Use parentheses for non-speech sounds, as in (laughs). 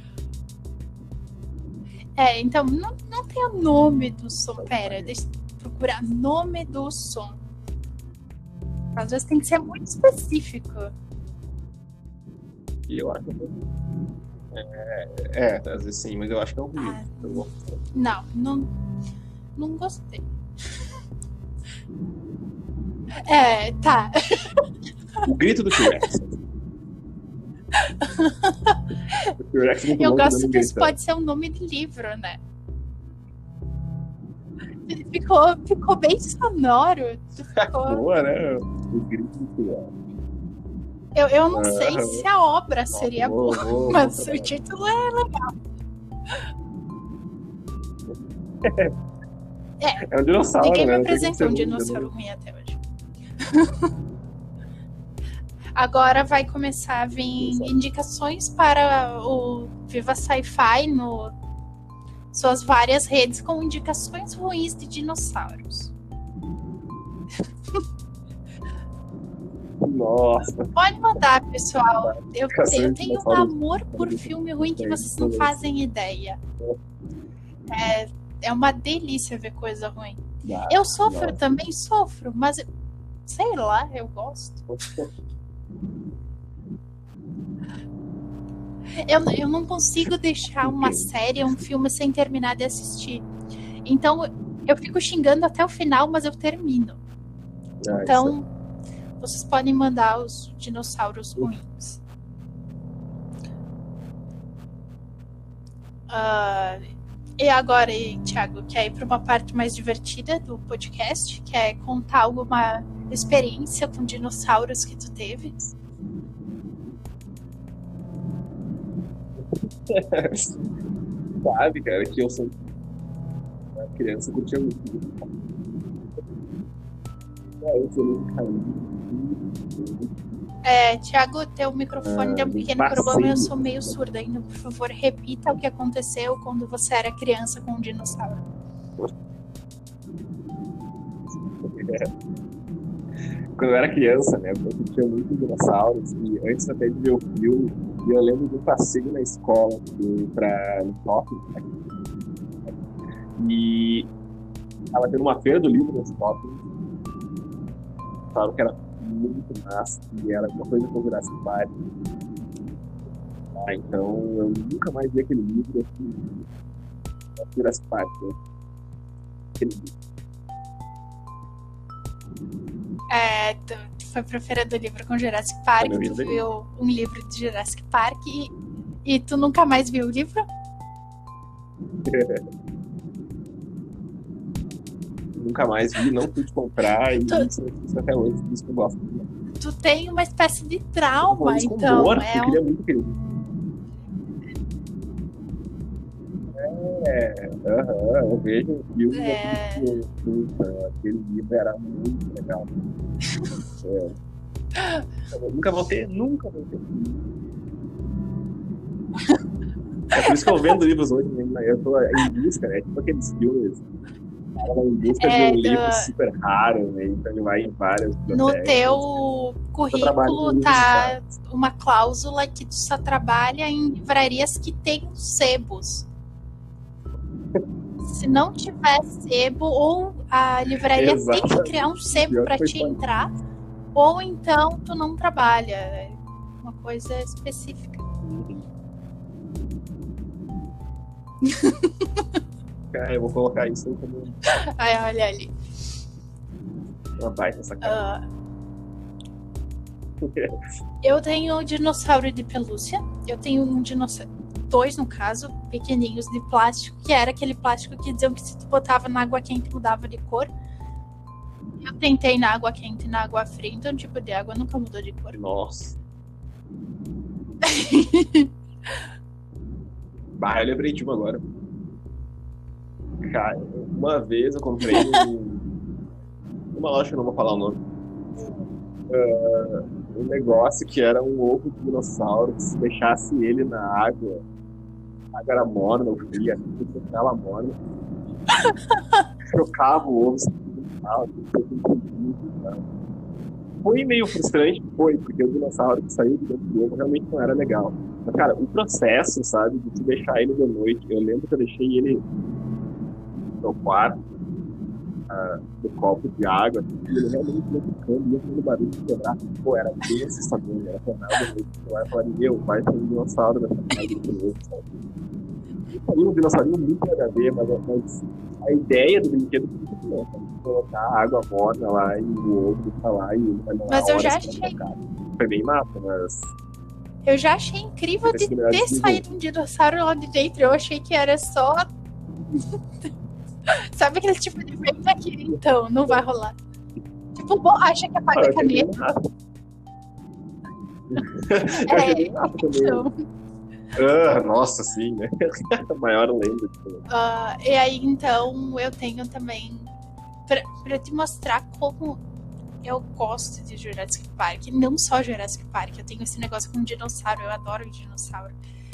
É, então, não, não tem o nome do som. Pera, deixa eu procurar nome do som. Às vezes tem que ser muito específico. E eu acho que é, é, às vezes sim, mas eu acho que é um ruído. Ah. Eu Não, não, não gostei. É, tá. O grito do T-Rex. (laughs) muito Eu gosto que isso pode ser um nome de livro, né? Ficou, ficou bem sonoro. Ficou- (laughs) Boa, né? Eu, eu não sei Aham. se a obra seria boa, vou- mas o título é legal. É um dinossauro, Ninguém né? me apresentou um dinossauro ruim até hoje. (laughs) Agora vai começar a vir indicações para o Viva Sci-Fi no suas várias redes com indicações ruins de dinossauros. Nossa, Pode mandar, pessoal. Eu, eu tenho um amor por filme ruim que vocês não fazem ideia. É, é uma delícia ver coisa ruim. dá. Eu sofro também, sofro, mas sei lá, eu gosto. (laughs) Eu, eu não consigo deixar uma série, um filme sem terminar de assistir. Então eu fico xingando até o final, mas eu termino. Ah, Então vocês podem mandar os dinossauros ruins. Ah, e agora, Thiago, quer ir para uma parte mais divertida do podcast? Quer contar alguma experiência com dinossauros que tu teve? (laughs) Sabe, cara, que eu sou uma criança que eu tinha muito. É, muito. É, Tiago, teu microfone Ah, tem um pequeno passeio. problema, eu sou meio surda ainda. Por favor, repita o que aconteceu quando você era criança com um dinossauro. (laughs) Quando eu era criança, né, eu tinha muitos dinossauros e antes até de ver o filme, eu lembro de um passeio na escola pra no shopping. E tava tendo uma feira do livro no shopping. Falaram que era muito massa e era alguma coisa o Jurassic Park. Ah, então eu nunca mais vi aquele livro assim. Jurassic Park. Né? Aquele livro. É, tu foi pra Feira do Livro com Jurassic Park, tu viu um livro de Jurassic Park e, e tu nunca mais viu o livro? (laughs) nunca mais vi, não pude comprar e Tô- isso, isso até hoje, por isso que eu gosto. Tu tem uma espécie de trauma, então. dor, é eu um- queria muito aquele eu vejo o filme e É. eu fico, puta, aquele livro era muito legal. É. Eu nunca vou ter, nunca vou ter. É por isso que eu vendo livros hoje, né? eu tô em busca, né? Tipo aqueles filmes. em busca É, de um do- livro super raro, né? Então ele vai em várias No teu currículo tá uma cláusula que tu só trabalha em livrarias que tem os sebos. Se não tiver sebo, ou a livraria tem que criar um sebo para te entrar, ou então tu não trabalha. É uma coisa específica. (laughs) Cara, eu vou colocar isso aí como Ai, olha ali. uma baita. Ah, eu tenho um dinossauro de pelúcia. Eu tenho um dinossauro. Dois, no caso, pequenininhos de plástico, que era aquele plástico que diziam que se tu botava na água quente mudava de cor. Eu tentei na água quente e na água fria, então tipo de água nunca mudou de cor. Nossa. (laughs) bah, eu lembrei de uma agora. Cara, uma vez eu comprei um, (laughs) uma loja que eu não vou falar o nome. Ah, um negócio que era um ovo de dinossauro, que se deixasse ele na água era morna fria, você deixava ela morna. (laughs) Trocava o ovo, assim, e e tal. Foi meio frustrante, foi, porque o dinossauro que saiu de dentro do ovo realmente não era legal. Mas, cara, o processo, sabe, de tu deixar ele de noite, eu lembro que eu deixei ele no quarto, ah, no copo de água, e ele realmente ia ficando, ia fazendo barulho de quebrar. Pô, era bem assustador, era noite. Eu ia falar, meu, vai ter um dinossauro nessa casa de novo, sabe? Falei um dinossaurinho muito ver, mas, mas a ideia do brinquedo foi muito boa? Colocar a água morna lá e o ovo tá lá e ele vai demorar Mas eu já achei. Foi bem massa, mas Eu já achei incrível de ter saído um dinossauro lá de dentro. Eu achei que era só. (laughs) Sabe aquele tipo de vem aqui? Então, não vai rolar. Tipo, bom, acha que Ah, apaga eu a caneta. (laughs) É, então. Ah, nossa, sim, né? (laughs) Maior lenda. Ah, e aí, então, eu tenho também. Pra, pra te mostrar como eu gosto de Jurassic Park. Não só Jurassic Park, eu tenho esse negócio com dinossauro, eu adoro dinossauro.